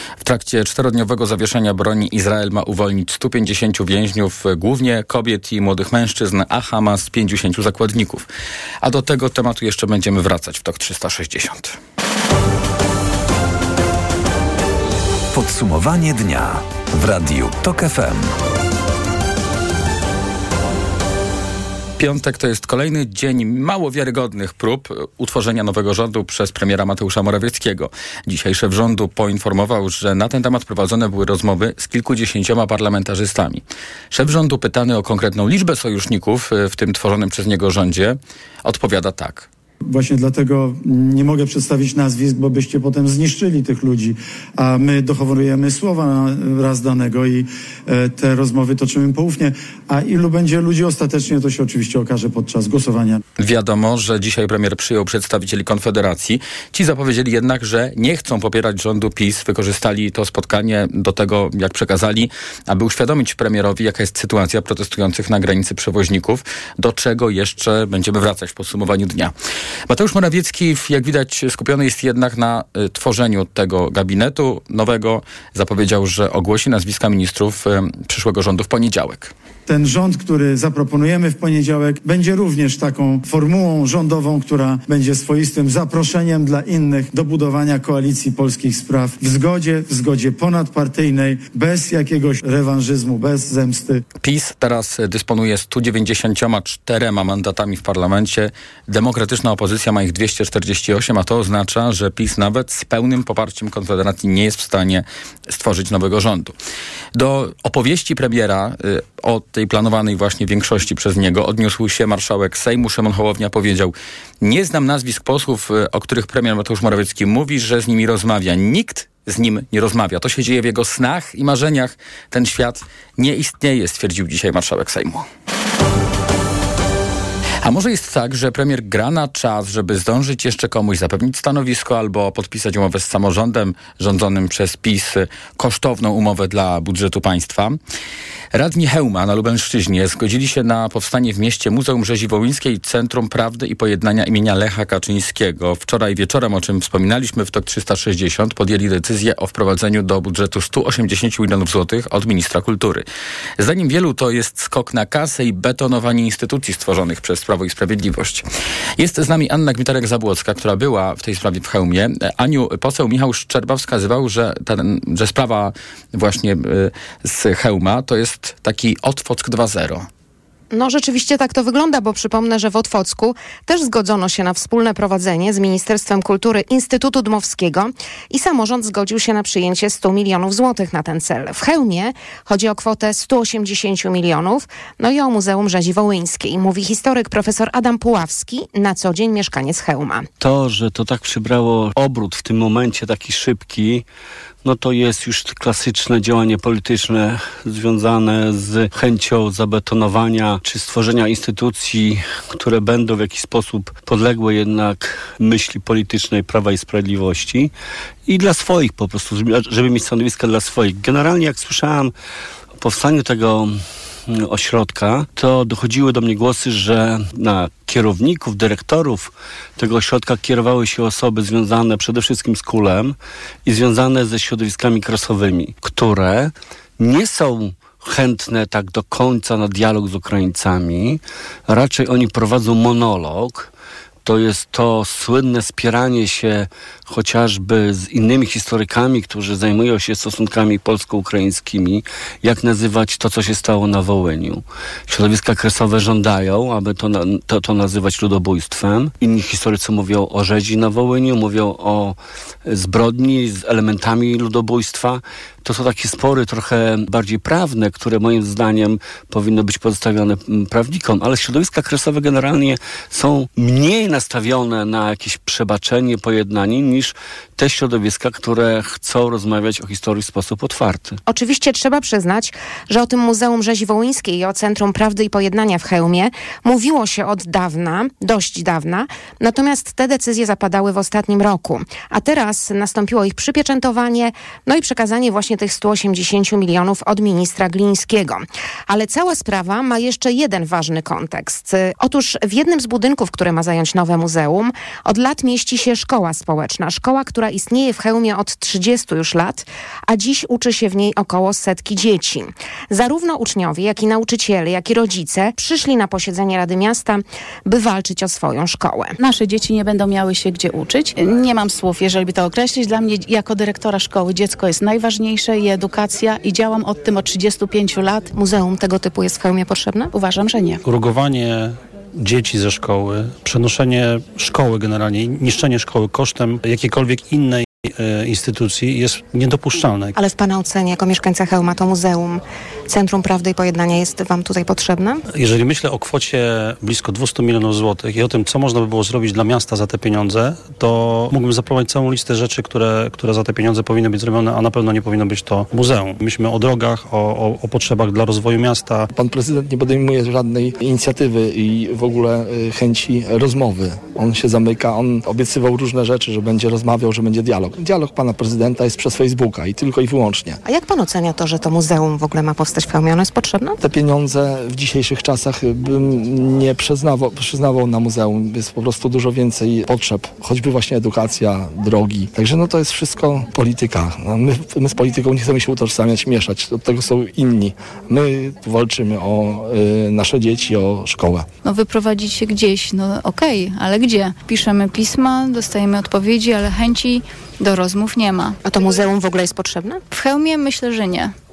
W trakcie czterodniowego zawieszenia broni Izrael ma uwolnić 150 więźniów, głównie kobiet i młodych mężczyzn, a Hamas 50 zakładników. A do tego tematu jeszcze będziemy wracać w TOK 360. Podsumowanie dnia w Radiu TOK FM. Piątek to jest kolejny dzień mało wiarygodnych prób utworzenia nowego rządu przez premiera Mateusza Morawieckiego. Dzisiaj szef rządu poinformował, że na ten temat prowadzone były rozmowy z kilkudziesięcioma parlamentarzystami. Szef rządu pytany o konkretną liczbę sojuszników w tym tworzonym przez niego rządzie odpowiada tak. Właśnie dlatego nie mogę przedstawić nazwisk, bo byście potem zniszczyli tych ludzi, a my dochowujemy słowa raz danego i e, te rozmowy toczymy poufnie. A ilu będzie ludzi ostatecznie, to się oczywiście okaże podczas głosowania. Wiadomo, że dzisiaj premier przyjął przedstawicieli Konfederacji. Ci zapowiedzieli jednak, że nie chcą popierać rządu PiS. Wykorzystali to spotkanie do tego, jak przekazali, aby uświadomić premierowi, jaka jest sytuacja protestujących na granicy przewoźników, do czego jeszcze będziemy wracać w podsumowaniu dnia. Mateusz Morawiecki, jak widać, skupiony jest jednak na y, tworzeniu tego gabinetu nowego. Zapowiedział, że ogłosi nazwiska ministrów y, przyszłego rządu w poniedziałek. Ten rząd, który zaproponujemy w poniedziałek, będzie również taką formułą rządową, która będzie swoistym zaproszeniem dla innych do budowania koalicji polskich spraw w zgodzie, w zgodzie ponadpartyjnej, bez jakiegoś rewanżyzmu, bez zemsty. PiS teraz dysponuje 194 mandatami w parlamencie. Demokratyczna opozycja ma ich 248, a to oznacza, że PiS nawet z pełnym poparciem Konfederacji nie jest w stanie stworzyć nowego rządu. Do opowieści premiera y, o tej planowanej właśnie większości przez niego odniósł się marszałek Sejmu Szymon Hołownia. Powiedział, nie znam nazwisk posłów, y, o których premier Mateusz Morawiecki mówi, że z nimi rozmawia. Nikt z nim nie rozmawia. To się dzieje w jego snach i marzeniach. Ten świat nie istnieje, stwierdził dzisiaj marszałek Sejmu. A może jest tak, że premier gra na czas, żeby zdążyć jeszcze komuś zapewnić stanowisko albo podpisać umowę z samorządem rządzonym przez PiS kosztowną umowę dla budżetu państwa? Radni Hełma na Lubelszczyźnie zgodzili się na powstanie w mieście Muzeum Rzezi Wołyńskiej Centrum Prawdy i Pojednania imienia Lecha Kaczyńskiego. Wczoraj wieczorem, o czym wspominaliśmy w TOK 360, podjęli decyzję o wprowadzeniu do budżetu 180 milionów złotych od ministra kultury. Zdaniem wielu to jest skok na kasę i betonowanie instytucji stworzonych przez Prawo i Sprawiedliwość. Jest z nami Anna Gmitarek-Zabłocka, która była w tej sprawie w Chełmie. Aniu, poseł Michał Szczerba wskazywał, że, ten, że sprawa właśnie y, z Chełma to jest taki Otwock 2.0. No rzeczywiście tak to wygląda, bo przypomnę, że w Otwocku też zgodzono się na wspólne prowadzenie z Ministerstwem Kultury Instytutu Dmowskiego i samorząd zgodził się na przyjęcie 100 milionów złotych na ten cel. W Chełmie chodzi o kwotę 180 milionów, no i o Muzeum Rzezi Wołyńskiej. Mówi historyk profesor Adam Puławski, na co dzień mieszkaniec Chełma. To, że to tak przybrało obrót w tym momencie taki szybki, no to jest już klasyczne działanie polityczne związane z chęcią zabetonowania czy stworzenia instytucji, które będą w jakiś sposób podległe jednak myśli politycznej Prawa i Sprawiedliwości i dla swoich po prostu, żeby mieć stanowiska dla swoich. Generalnie jak słyszałem o powstaniu tego ośrodka, to dochodziły do mnie głosy, że na kierowników, dyrektorów tego ośrodka kierowały się osoby związane przede wszystkim z kulem i związane ze środowiskami krasowymi, które nie są chętne tak do końca na dialog z Ukraińcami. Raczej oni prowadzą monolog. To jest to słynne spieranie się chociażby z innymi historykami, którzy zajmują się stosunkami polsko-ukraińskimi, jak nazywać to, co się stało na Wołyniu. Środowiska kresowe żądają, aby to, to, to nazywać ludobójstwem. Inni historycy mówią o rzezi na Wołyniu, mówią o zbrodni z elementami ludobójstwa. To są takie spory trochę bardziej prawne, które moim zdaniem powinny być pozostawione prawnikom, ale środowiska kresowe generalnie są mniej nastawione na jakieś przebaczenie, pojednanie niż te środowiska, które chcą rozmawiać o historii w sposób otwarty. Oczywiście trzeba przyznać, że o tym Muzeum Rzezi Wołyńskiej i o Centrum Prawdy i Pojednania w Chełmie mówiło się od dawna, dość dawna, natomiast te decyzje zapadały w ostatnim roku. A teraz nastąpiło ich przypieczętowanie, no i przekazanie właśnie tych 180 milionów od ministra Glińskiego. Ale cała sprawa ma jeszcze jeden ważny kontekst. Otóż w jednym z budynków, które ma zająć nowe muzeum, od lat mieści się szkoła społeczna. Szkoła, która istnieje w Chełmie od 30 już lat, a dziś uczy się w niej około setki dzieci. Zarówno uczniowie, jak i nauczyciele, jak i rodzice przyszli na posiedzenie Rady Miasta, by walczyć o swoją szkołę. Nasze dzieci nie będą miały się gdzie uczyć. Nie mam słów, jeżeli by to określić. Dla mnie jako dyrektora szkoły dziecko jest najważniejsze i edukacja i działam od tym od 35 lat. Muzeum tego typu jest w Chełmie potrzebne? Uważam, że nie. rugowanie dzieci ze szkoły, przenoszenie szkoły generalnie, niszczenie szkoły kosztem jakiejkolwiek innej instytucji jest niedopuszczalne. Ale w Pana ocenie, jako mieszkańca Chełma, to muzeum, Centrum Prawdy i Pojednania jest Wam tutaj potrzebne? Jeżeli myślę o kwocie blisko 200 milionów złotych i o tym, co można by było zrobić dla miasta za te pieniądze, to mógłbym zaproponować całą listę rzeczy, które, które za te pieniądze powinny być zrobione, a na pewno nie powinno być to muzeum. Myślimy o drogach, o, o, o potrzebach dla rozwoju miasta. Pan prezydent nie podejmuje żadnej inicjatywy i w ogóle y, chęci rozmowy. On się zamyka, on obiecywał różne rzeczy, że będzie rozmawiał, że będzie dialog. Dialog pana prezydenta jest przez Facebooka i tylko i wyłącznie. A jak Pan ocenia to, że to muzeum w ogóle ma powstać w Chełmie? Ono jest potrzebne? Te pieniądze w dzisiejszych czasach bym nie przyznawał, przyznawał na muzeum. Jest po prostu dużo więcej potrzeb, choćby właśnie edukacja, drogi. Także no to jest wszystko polityka. No my, my z polityką nie chcemy się utożsamiać, mieszać. Od tego są inni. My walczymy o y, nasze dzieci, o szkołę. no, wyprowadzić się gdzieś. No okej, ale gdzie? Piszemy pisma, dostajemy odpowiedzi, ale chęci do rozmów nie ma. A to muzeum w ogóle jest potrzebne? W Chełmie myślę, że nie.